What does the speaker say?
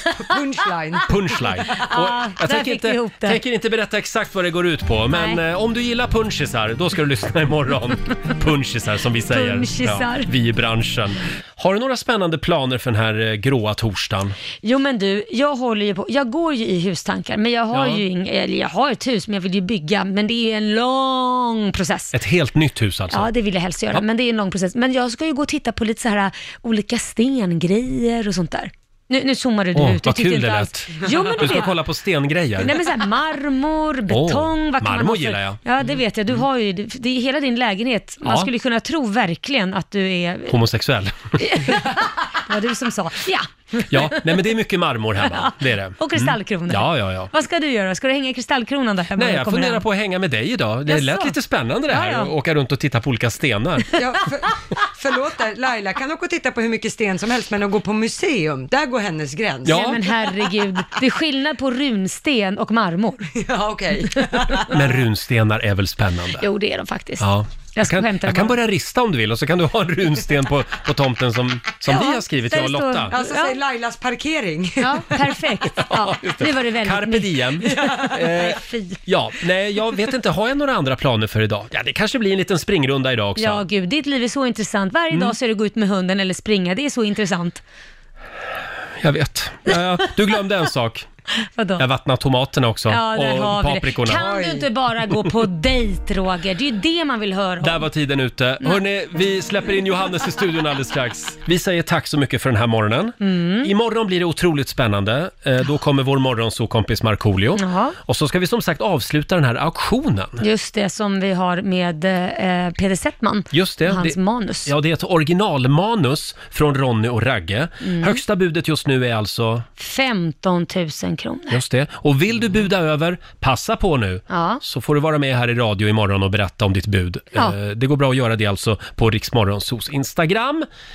Punchline. Punchline. Ah, där jag tänker fick vi inte, ihop det. tänker inte berätta exakt vad det går ut på, men Nej. eh, om du gillar punchisar, då ska du lyssna imorgon. punchisar som vi säger. Punchisar. vi i branschen. Har du några spännande planer för den här eh, gråa torsdagen? Jo men du, jag håller ju på, jag går ju i hustankar, men jag har Ja. ju ing, eller jag har ett hus, men jag vill ju bygga, men det är en lång process. Ett helt nytt hus alltså? Ja, det vill jag helst göra, Ja. men det är en lång process. Men jag ska ju gå och titta på lite så här äh, olika stengrejer och sånt där. Nu, nu zoomade du Åh, ut, jag vad tyckte kul inte det alls. lät. Jo, men du du ska vet, kolla på stengrejer. Nej men så här, marmor, betong, vad kan Åh, man marmor ha för- gillar jag. Ja det vet jag, du har ju, det det är hela din lägenhet. Man Ja. skulle kunna tro verkligen att du är, Homosexuell. det var du som sa, ja. Ja, nej men det är mycket marmor hemma. Det är det. Och kristallkronor. Mm. Ja, ja, ja. Vad ska du göra? Ska du hänga kristallkronan där hemma? när Nej, du jag kommer funderar hem? på att hänga med dig idag. Det lät Jaså? lite spännande det här, Ja, ja. att åka runt och titta på olika stenar. Ja, för, förlåt där, Laila kan åka och titta på hur mycket sten som helst, men att gå på museum, där går hennes gräns. Nej men herregud, det är skillnad på runsten och marmor. Ja okej. Men runstenar är väl spännande? Jo det är de faktiskt. Ja. Jag ska kan, skämta jag kan bara. börja rista om du vill och så kan du ha en runsten på, på tomten som, som vi har skrivit, jag och Lotta. Ja, alltså, så säger Alltså, Lailas parkering. Ja, perfekt. Ja, nu var det väldigt Carpe diem. Eh, ja, nej, jag vet inte. Har jag några andra planer för idag? Ja, det kanske blir en liten springrunda idag också. Ja, gud, ditt liv är så intressant. Varje Mm. dag så är det att gå ut med hunden eller springa, det är så intressant. Jag vet. Eh, du glömde en sak. Vadå? Jag vattnar tomaterna också. Ja, där och har vi det. paprikorna. Kan du inte bara gå på dejt, Roger? Det är ju det man vill höra om. Där var tiden ute. Hörni, vi släpper in Johannes i studion alldeles strax. Vi säger tack så mycket för den här morgonen. Mm. Imorgon blir det otroligt spännande. Eh, Då kommer vår morgonsokompis Markoolio. Ja. Och så ska vi som sagt avsluta den här auktionen. Just det som vi har med eh, Peter Settman. Just det. Och hans det, manus. Ja, det är ett originalmanus från Ronny och Ragge. Mm. Högsta budet just nu är alltså, 15 000 kronor. just det. Och vill du buda över, passa på nu. Ja. Så får du vara med här i radio imorgon och berätta om ditt bud. Ja. Eh, Det går bra att göra det alltså på Riksmorgonsos Instagram.